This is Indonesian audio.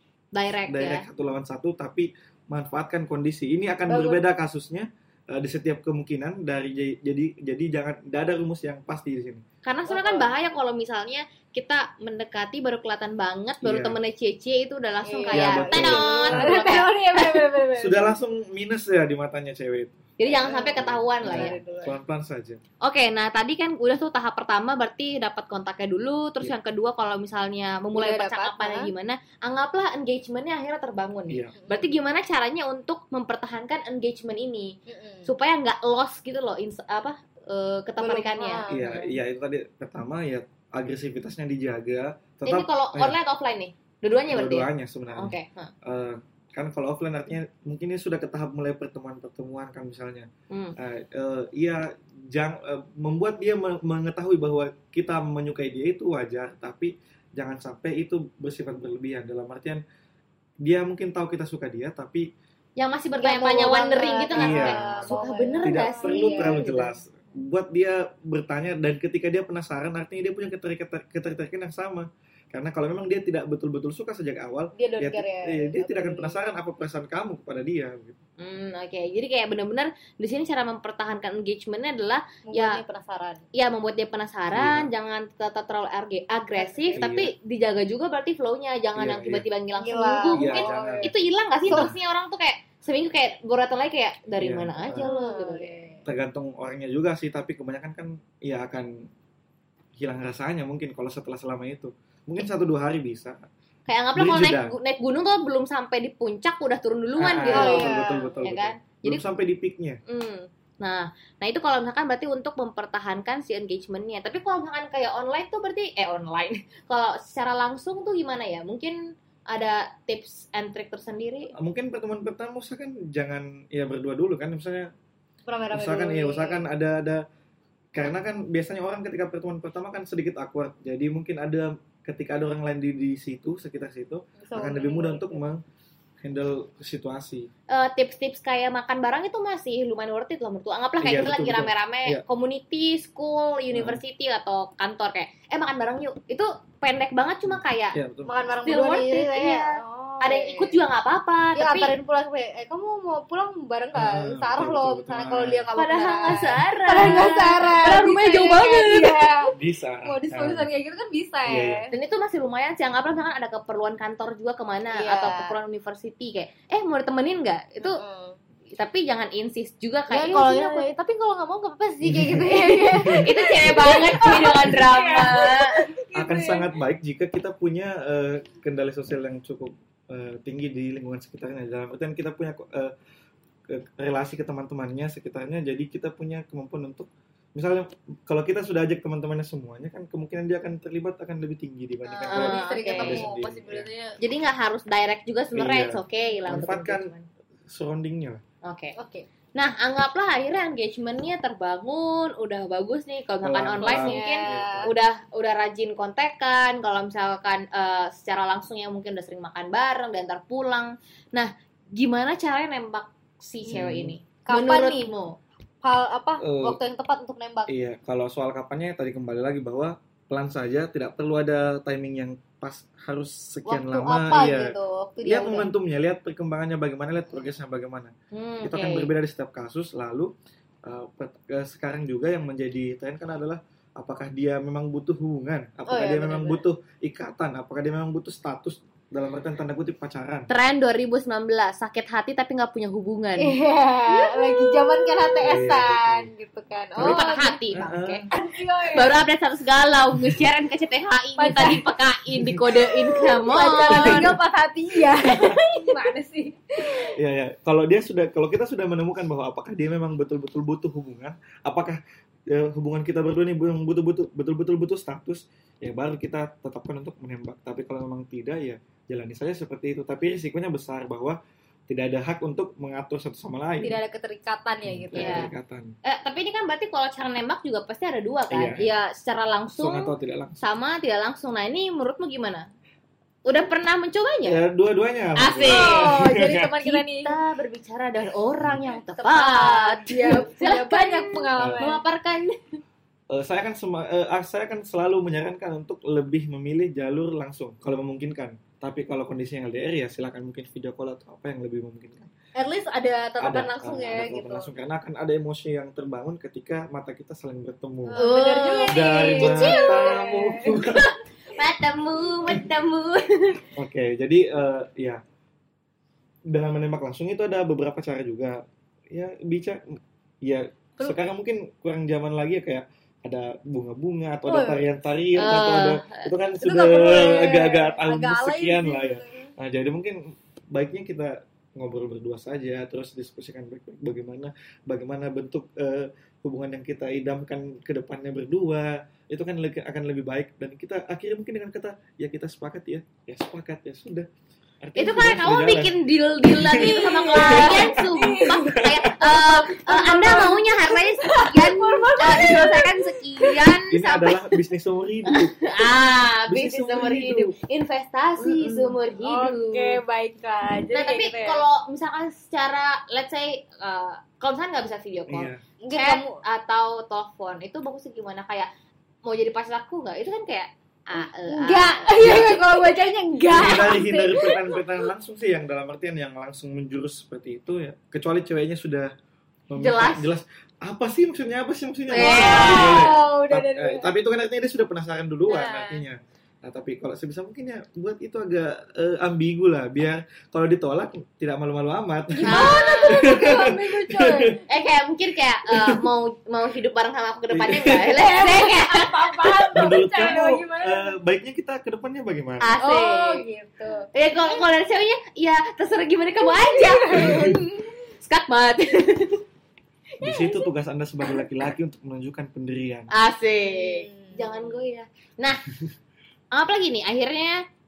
direct, ya. direct satu lawan satu tapi manfaatkan kondisi ini akan Bagus. berbeda kasusnya eh, di setiap kemungkinan dari j- jadi jadi jangan tidak ada rumus yang pasti di sini Karena sebenarnya kan bahaya kalau misalnya kita mendekati baru kelihatan banget, baru Iya. temennya Cece itu udah langsung Iya, kayak betul. tenot. Nah, Udah baru kayak- tahu nih, bener, bener, bener, bener. sudah langsung minus ya di matanya cewek itu Jadi jangan sampai ketahuan lah ya. Dari dulu. pelan pelan saja Oke, nah tadi kan udah tuh tahap pertama berarti dapat kontaknya dulu, terus Ya. yang kedua kalau misalnya Udah memulai dapat, percakapannya nah. gimana, anggaplah engagementnya akhirnya terbangun. ya. Iya. Berarti gimana caranya untuk mempertahankan engagement ini Mm-mm. supaya nggak lost gitu loh, ins- apa eh, ketertarikannya. Belum, iya iya itu tadi pertama ya agresivitasnya dijaga Ini tetap kalau iya. online atau offline nih, dua-duanya berarti. ya? dua-duanya Oke. sebenarnya Hah. Eh, kan kalau offline artinya mungkin ini sudah ke tahap mulai pertemuan pertemuan kan misalnya Hmm. Eh, eh, iya jang- eh, membuat dia me- mengetahui bahwa kita menyukai dia itu wajar tapi jangan sampai itu bersifat berlebihan dalam artian dia mungkin tahu kita suka dia tapi Yang masih Yang bertanya-tanya mau wondering banget. gitu nggak sih? Iya. Kayak, Suka Mau bener banget. tidak nggak sih? perlu Iya, terlalu gitu. jelas buat dia bertanya dan ketika dia penasaran artinya dia punya keterik- ketertarikan yang sama karena kalau memang dia tidak betul-betul suka sejak awal Dia don't ya, care ya. eh, Nggak dia tidak akan peduli. penasaran apa perasaan kamu kepada dia gitu. Hmm, oke. Jadi kayak benar-benar di sini cara mempertahankan engagementnya adalah Mungkin Ya. dia penasaran. ya membuat dia penasaran, jangan tetap terlalu arg- agresif, Iya. tapi dijaga juga berarti flow-nya, jangan Iya, yang tiba-tiba ngilang Gila. seminggu. Iya, Mungkin jangan. itu hilang nggak sih So- terusnya orang tuh kayak seminggu kayak baru datang lagi kayak dari Iya. mana aja Oh, lo gitu. oke. tergantung orangnya juga sih tapi kebanyakan kan ya akan hilang rasanya mungkin kalau setelah selama itu mungkin satu dua hari bisa Kayak anggaplah Beli kalau naik jeda. gu- naik gunung tuh belum sampai di puncak udah turun duluan Ah, gitu. Oh, betul, iya. betul betul Ya betul. kan? belum Jadi- sampai di peaknya Hmm. Nah, nah itu kalau misalkan berarti untuk mempertahankan si engagementnya. Tapi kalau misalkan kayak online tuh berarti eh online. kalau secara langsung tuh gimana ya? Mungkin ada tips and trick tersendiri. mungkin pertemuan pertama usahakan jangan ya berdua dulu kan misalnya Rame-rame usahakan dulu ya nih. usahakan ada ada karena kan biasanya orang ketika pertemuan pertama kan sedikit awkward jadi mungkin ada ketika ada orang lain di, di situ sekitar situ Bisa akan ngomong lebih mudah gitu. untuk menghandle situasi Eh, tips-tips kayak makan barang itu masih lumayan worth it loh menurut gua. Anggaplah kayak Iya, kita betul, lagi betul. rame-rame Iya. community, school, university atau kantor kayak eh makan barang yuk. Itu pendek banget cuma kayak ya betul makan bareng Still berdua worth nih, it, kayak, iya. oh, ada yang iya. ikut juga nggak apa-apa, Dia tapi antarin pulang kayak, eh kamu mau pulang bareng nggak? Ah, Searah betul, loh, betul, misalnya betul. kalau dia nggak mau padahal nggak bareng. searah. Padahal nggak searah. Padahal rumahnya Bisa jauh ya, banget. Iya. bisa Modus-modusan kayak gitu kan bisa Iya, ya. iya. dan itu masih lumayan sih anggaplah misalkan ada keperluan kantor juga kemana Iya. atau keperluan university kayak eh mau ditemenin nggak itu Mm-mm. tapi jangan insist juga Ya, kayak "Iya, kalau sini ya, aku-" ya, tapi kalau nggak mau nggak apa-apa sih kayak gitu ya. itu cewek banget sih Iya. dengan drama Iya. Gitu akan ya. sangat baik jika kita punya eh, kendali sosial yang cukup eh, tinggi di lingkungan sekitarnya dalam artian kita punya eh, ke- relasi ke teman-temannya sekitarnya jadi kita punya kemampuan untuk misalnya kalau kita sudah ajak teman-temannya semuanya kan kemungkinan dia akan terlibat akan lebih tinggi dibandingkan Ah, kalau Lebih sering oke. ketemu Sendiri, Ya, possibility-nya. jadi nggak harus direct juga sebenarnya Iya. it's okay lah untuk Manfaatkan. engagement. surroundingnya lah. oke Oke. nah anggaplah akhirnya engagementnya terbangun udah bagus nih kalau misalkan Pelan-pelan. online Pelan-pelan. mungkin Iya. udah udah rajin kontekan kalau misalkan eh, secara langsung ya mungkin udah sering makan bareng dan ntar pulang nah gimana caranya nembak si cewek Hmm. ini Kapan menurutmu Hal apa Eh, waktu yang tepat untuk nembak? iya kalau soal kapannya tadi kembali lagi bahwa pelan saja tidak perlu ada timing yang pas harus sekian Waktu lama apa iya gitu? Waktu dia lihat udah momentumnya lihat perkembangannya bagaimana lihat progresnya bagaimana Hmm, itu oke. eh, akan berbeda di setiap kasus lalu uh, per- eh, sekarang juga yang menjadi tren kan adalah apakah dia memang butuh hubungan apakah Oh, iya, dia memang benar-benar. butuh ikatan apakah dia memang butuh status dalam artian tanda kutip pacaran Tren 2019 sakit hati tapi nggak punya hubungan. Iya, lagi zaman Iya, kan HTS-an gitu kan. Baru Oh, ya. patah hati, Heeh. bangke. anjay. Baru update status galau, nge-share NKCTHI, minta Pacar- dipekain, dikodein, come Pacaran on. juga patah hati ya. Gimana sih? Iya ya. Kalau dia sudah kalau kita sudah menemukan bahwa apakah dia memang betul-betul butuh hubungan, apakah ya, hubungan kita berdua ini memang butuh-butuh betul-betul butuh status, ya baru kita tetapkan untuk menembak. Tapi kalau memang tidak ya jalani saja seperti itu. Tapi risikonya besar bahwa tidak ada hak untuk mengatur satu sama lain. Tidak ada keterikatan ya gitu Tidak Iya. ada ya. ikatan. Eh, tapi ini kan berarti kalau cara nembak juga pasti ada dua kan? Iya. Iya, secara Langsung langsung atau tidak langsung. sama tidak langsung. Nah, ini menurutmu gimana? Udah pernah mencobanya? iya. Ya dua-duanya. Asik. Oh, jadi teman kita nih Kita berbicara dengan orang yang tepat. tepat. Dia punya Silakan. banyak pengalaman. Memaparkan Eh, saya kan sema- eh, ah, saya kan selalu menyarankan untuk lebih memilih jalur langsung kalau memungkinkan. Tapi kalau kondisi yang LDR ya silakan mungkin video call atau apa yang lebih memungkinkan. At least ada tatapan Ada, langsung ada ya tatapan gitu. langsung. karena akan ada emosi yang terbangun ketika mata kita saling bertemu. Oh, iya. bener juga nih. Dari matamu. Oke, matamu, matamu. jadi eh, ya dengan menembak langsung itu ada beberapa cara juga. Ya bicara ya Perlu- sekarang mungkin kurang zaman lagi ya kayak ada bunga-bunga atau Oh. Ah, ada tarian-tarian atau Eh, ada itu kan Itu sudah nggak boleh. agak-agak tahun Agak alay sekian sih lah ya. itu. Nah, jadi mungkin baiknya kita ngobrol berdua saja, terus diskusikan baik-baik bagaimana bagaimana bentuk eh, hubungan yang kita idamkan ke depannya berdua. Itu kan le- akan lebih baik dan kita akhirnya mungkin dengan kata ya kita sepakat ya. Ya sepakat ya sudah. Artinya Itu hubungan kayak kamu sudah jalan. bikin deal-dealan gitu sama klien, sumpah. Kayak, eh, eh, Anda maunya harganya sekian, eh, diselesaikan sekian, ini sampai adalah bisnis seumur hidup. ah, Bisnis bisnis seumur hidup. Investasi Mm-mm. seumur hidup. Oke, baiklah. Jadi Nah, kayak tapi gitu ya. kalau misalkan secara, let's say, eh, kalau misalkan nggak bisa video call, Iya. Mungkin chat kamu- atau telepon itu bagusnya gimana kayak mau jadi pacar aku nggak itu kan kayak ah, eh, ah. Enggak, iya iya, kalau bacanya enggak. Hindari hindari pertanyaan-pertanyaan langsung sih yang dalam artian yang langsung menjurus seperti itu ya. Kecuali ceweknya sudah meminta- Jelas. Iya. jelas apa sih maksudnya apa sih Iya. maksudnya Wow. Boleh. Wow, udah Ta- dari eh, tapi itu kan artinya dia sudah penasaran duluan Nah. artinya. Nah, tapi kalau sebisa mungkin ya buat itu agak eh, ambigu lah biar kalau ditolak tidak malu-malu amat. eh kayak mungkin kayak eh, mau mau hidup bareng sama aku ke depannya enggak let's say Ah, kayak apa-apaan tuh, Menurut bercanda kamu gimana? eh, baiknya kita ke depannya bagaimana? asik Oh, gitu. ya kalau kalau dari ceweknya ya terserah gimana kamu aja skak banget Iya. Di situ tugas Anda sebagai laki-laki untuk menunjukkan pendirian. asik Hmm. jangan gue ya nah apa lagi nih akhirnya